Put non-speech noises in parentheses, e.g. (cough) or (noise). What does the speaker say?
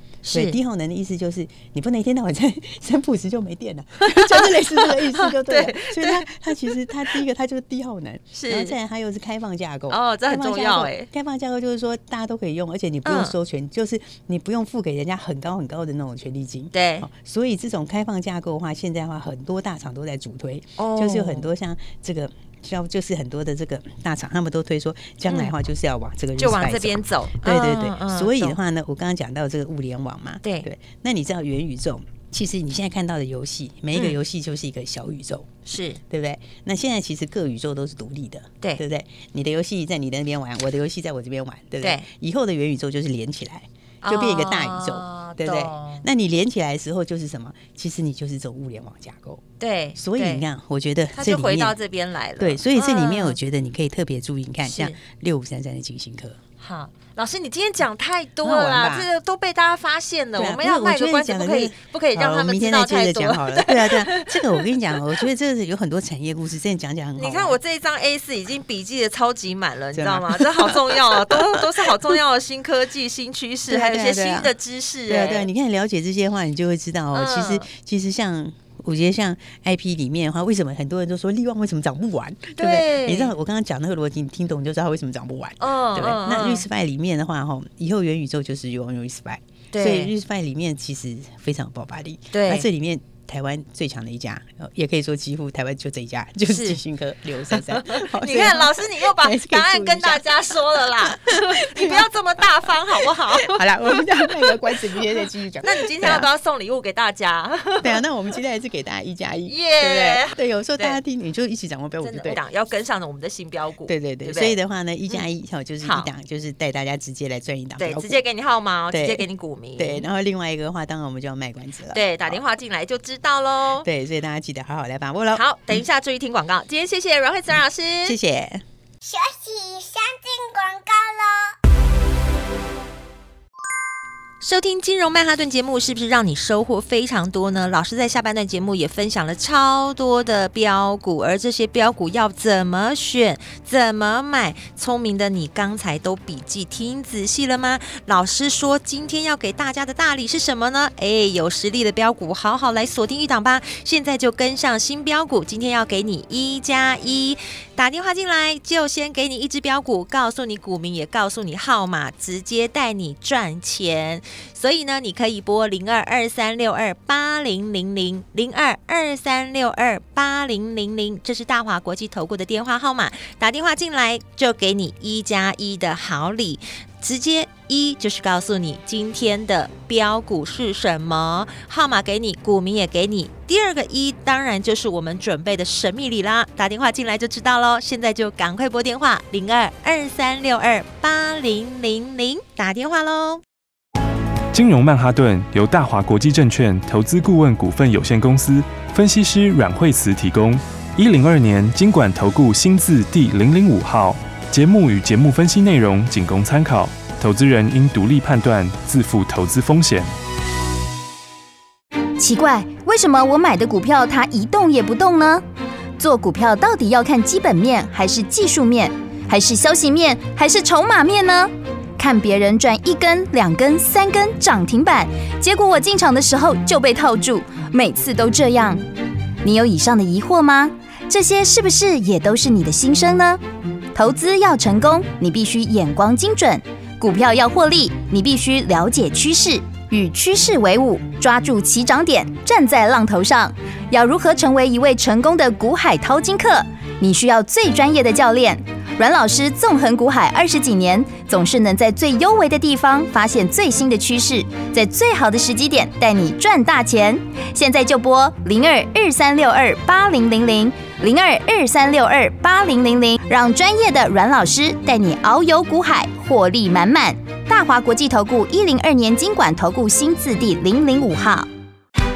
是对，低耗能的意思就是你不能一天到晚在 (laughs) 三不五时就没 (laughs) 电了，就是类似这个意思就对了。所以它它其实它第一个它就是低耗能，是然后再来它又是开放架构哦这很开放重架要构欸开放架构就是说大家都可以用，而且你不用嗯收权，就是你不用付给人家很高很高的那种权利金。对哦所以这种开放架构的话，现在的话很多大厂都在主推，哦就是有很多像这个。像就是很多的这个大厂，他们都推说，将来的话就是要往这个嗯就往 RISC-V 这边走？对对嗯嗯对，所以的懂话呢，我刚刚讲到这个物联网嘛，对对，那你知道元宇宙其实你现在看到的游戏，每一嗯个游戏就是一个小宇宙，是对不对？那现在其实各宇宙都是独立的，对对不对？你的游戏在你的那边玩，我的游戏在我这边玩，对不对？对以后的元宇宙就是连起来，就变一个大宇宙，哦对不对懂？那你连起来的时候就是什么？其实你就是走物联网架构。对，所以对你，看，我觉得他这就里回到面这边来了。对，所以这里面嗯我觉得你可以特别注意，你看是像六五三三的金星科，好，老师，你今天讲太多很好了玩啦，吧这个都被大家发现了。对啊我们要不是卖我觉个得关子，讲不的可这以个，不可以让好他我们明知天再道接太着多讲。(laughs) 好了。对啊，对啊，这个我跟你讲，我觉得这个有很多产业故事，真的讲讲很好玩。啊你看我这一张 A 四已经笔记的超级满了，你知真的道吗吗？这好重要 (laughs) 啊，都都是好重要的新科技、新趋势，对啊还有一些对啊对啊新的知识。对啊，哎对啊，你看了解这些话，你就会知道哦。其嗯实其实像。我觉得像 IP 里面的话，为什么很多人都说力旺为什么涨不完，对不对对？你知道我刚刚讲那个逻辑，你听懂你就知道它为什么涨不完，嗯对不对？嗯那嗯 r e s p y 里面的话，哈，以后元宇宙就是用 r e s p y 对所以 r e s p y 里面其实非常有爆发力。对那这里面台湾最强的一家，呃也可以说几乎台湾就这一家， (laughs) 就是是基辛科六三 (laughs) 三。好你所以看，老师，你又把还是哦 (laughs) 可以答案注意一跟下大家说了 (laughs) 啦，你不要这么大方好不好？好了，我们要卖个关子，明天再继续 (laughs) 讲。那你今天要不要送礼物给大家？对啊，那我们今天还是给大家一 (laughs) 加一，耶对不对？对，有时候对大家听你就一起掌握标股 (laughs) 真就的，对我了。讲要跟上我们的新标股。对对对，不嗯所以的话呢，一加一好就是一好档，就是带大家直接来赚一档标对，股，直接给你号码哦，直对接给你股民。对。然后另外一个的话，当然我们就要卖关子了。对，打电话进来就知道喽。对，所以大家记得好好来把握喽。，好，等一下注意听广告。今天谢谢阮慧慈阮老师，谢谢。学习先进广告喽。收听金融曼哈顿节目，是不是让你收获非常多呢？老师在下半段节目也分享了超多的标股，而这些标股要怎么选、怎么买，聪明的你刚才都笔记听仔细了吗？老师说今天要给大家的大礼是什么呢？哎，有实力的标股，好好来锁定一档吧，现在就跟上新标股，今天要给你一加一。打电话进来就先给你一只标股，告诉你股民，也告诉你号码，直接带你赚钱。所以呢，你可以拨零二二三六二八零零零零二二三六二八零零零，这是大华国际投顾的电话号码。打电话进来就给你一加一的好礼，直接一就是告诉你今天的标股是什么，号码给你，股民也给你。第二个一当然就是我们准备的神秘礼啦，打电话进来就知道喽。现在就赶快拨电话零二二三六二八零零零打电话喽。金融曼哈顿由大华国际证券投资顾问股份有限公司分析师阮惠慈提供。一零二年经管投顾新字第零零五号。节目与节目分析内容仅供参考，投资人应独立判断，自负投资风险。奇怪，为什么我买的股票它一动也不动呢？做股票到底要看基本面，还是技术面，还是消息面，还是筹码面呢？看别人赚一根、两根、三根涨停板，结果我进场的时候就被套住，每次都这样。你有以上的疑惑吗？这些是不是也都是你的心声呢？投资要成功，你必须眼光精准；股票要获利，你必须了解趋势，与趋势为伍，抓住起涨点，站在浪头上。要如何成为一位成功的股海淘金客？你需要最专业的教练。阮老师纵横股海二十几年，总是能在最优微的地方发现最新的趋势，在最好的时机点带你赚大钱。现在就拨零二二三六二八零零零零二二三六二八零零零，让专业的阮老师带你遨游股海，获利满满。大华国际投顾一零二年经管投顾新字第零零五号。